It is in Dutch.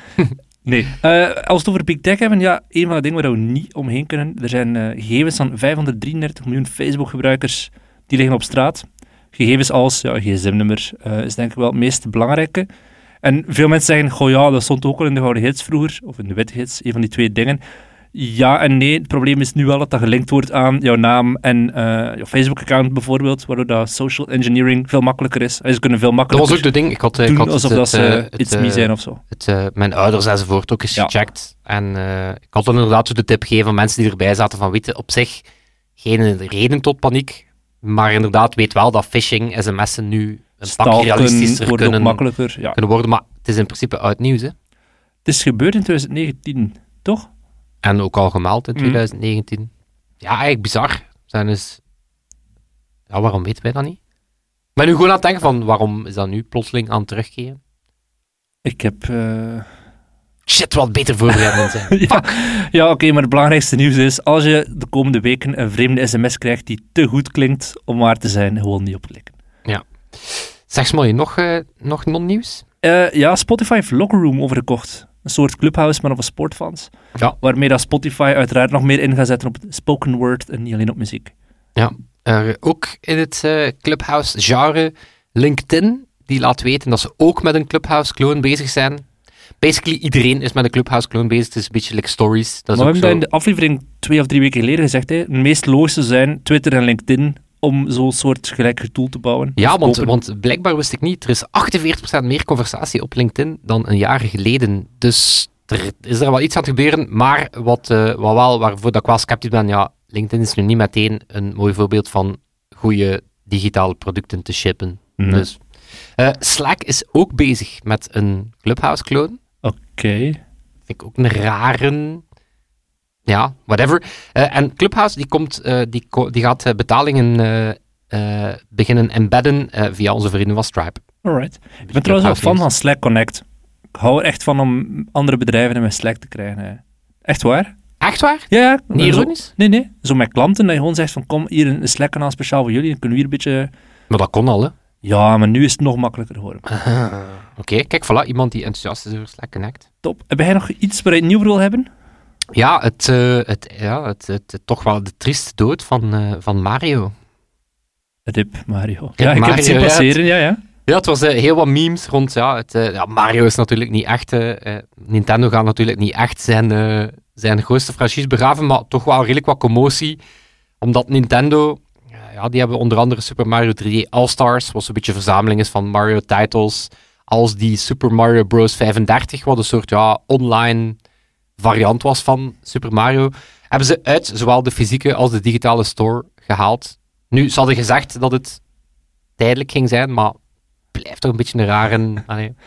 nee. Eh, als we het over Big Tech hebben, ja, een van de dingen waar we niet omheen kunnen. Er zijn eh, gegevens van 533 miljoen Facebook-gebruikers die liggen op straat. Gegevens als ja, gsm-nummer eh, is denk ik wel het meest belangrijke. En veel mensen zeggen, goh ja, dat stond ook al in de gouden hits vroeger, of in de witte hits, een van die twee dingen. Ja en nee, het probleem is nu wel dat dat gelinkt wordt aan jouw naam en eh, jouw Facebook-account bijvoorbeeld, waardoor dat social engineering veel makkelijker is. En ze kunnen veel dat makkelijker was ook de ding. Ik had, eh, ik had alsof het, dat ze eh, het, iets eh, me zijn of zo. het, eh, mijn ouders enzovoort ook eens Ja. gecheckt. En eh, ik had dan inderdaad zo de tip gegeven aan mensen die erbij zaten van weten op zich geen reden tot paniek. Maar inderdaad, weet wel dat phishing, sms'en nu een pak realistischer kunnen, makkelijker. Ja. kunnen worden. Maar het is in principe oud nieuws. Hè? Het is gebeurd in 2019, toch? En ook al gemeld in Mhm. 2019. Ja, eigenlijk bizar. Zijn dus... Ja, waarom weten wij dat niet? Ben nu gewoon aan het denken van, waarom is dat nu plotseling aan het terugkeren? Ik heb... eh, Shit, wat beter voorbereid zijn. ja, ja oké, maar het belangrijkste nieuws is, als je de komende weken een vreemde sms krijgt die te goed klinkt om waar te zijn, gewoon niet opklikken. Zeg Smolly, nog, eh, nog non-nieuws? Eh, ja, Spotify heeft Locker Room overgekocht. Een soort clubhouse, maar voor sportfans. Ja. Waarmee dat Spotify uiteraard nog meer in gaat zetten op spoken word en niet alleen op muziek. Er ook in het eh, Clubhouse-genre LinkedIn, die laat weten dat ze ook met een Clubhouse-clone bezig zijn. Basically, iedereen is met een Clubhouse-clone bezig. Het is een beetje like stories. Dat is maar we hebben dat in de aflevering twee of drie weken geleden gezegd. Hè. Het meest logische zijn Twitter en LinkedIn om zo'n soort gelijk tool te bouwen. Ja, want, want blijkbaar wist ik niet, er is 48% meer conversatie op LinkedIn dan een jaar geleden. Dus er is er wel iets aan het gebeuren, maar wat, eh, wat wel, waarvoor dat ik wel sceptisch ben, ja, LinkedIn is nu niet meteen een mooi voorbeeld van goede digitale producten te shippen. Dus, eh, Slack is ook bezig met een Clubhouse-clone. Oké. Vind ik ook een rare. Ja, whatever. Uh, en Clubhouse die, komt, uh, die, die gaat uh, betalingen beginnen embedden via onze vrienden van Stripe. Alright. Ik ben trouwens ook fan van Slack Connect. Ik hou er echt van om andere bedrijven in mijn Slack te krijgen. Echt waar? Echt waar? Ja, ja. Niet ironisch? Nee, nee. Zo met klanten, dat je gewoon zegt van kom, hier een Slack-kanaal speciaal voor jullie, dan kunnen we hier een beetje... Maar dat kon al, hè? Ja, maar nu is het nog makkelijker geworden. Oké, kijk, voilà, iemand die enthousiast is over Slack Connect. Top. Heb jij nog iets waar je het nieuw wil hebben? Ja, het, uh, het, ja het, het, toch wel de trieste dood van, uh, van Mario. Rip Mario. Ja, ik Mario, heb het zien passeren, ja, ja. Ja, het was uh, heel wat memes rond. Ja, het, ja, Mario is natuurlijk niet echt. Nintendo gaat natuurlijk niet echt zijn, zijn grootste franchise begraven, maar toch wel redelijk wat commotie. Omdat Nintendo ja, die hebben onder andere Super Mario 3D All-Stars, wat een beetje verzameling is van Mario-titles, als die Super Mario Bros. 35, wat een soort ja, online variant was van Super Mario, hebben ze uit zowel de fysieke als de digitale store gehaald. Nu, ze hadden gezegd dat het tijdelijk ging zijn, maar blijft toch een beetje een rare... een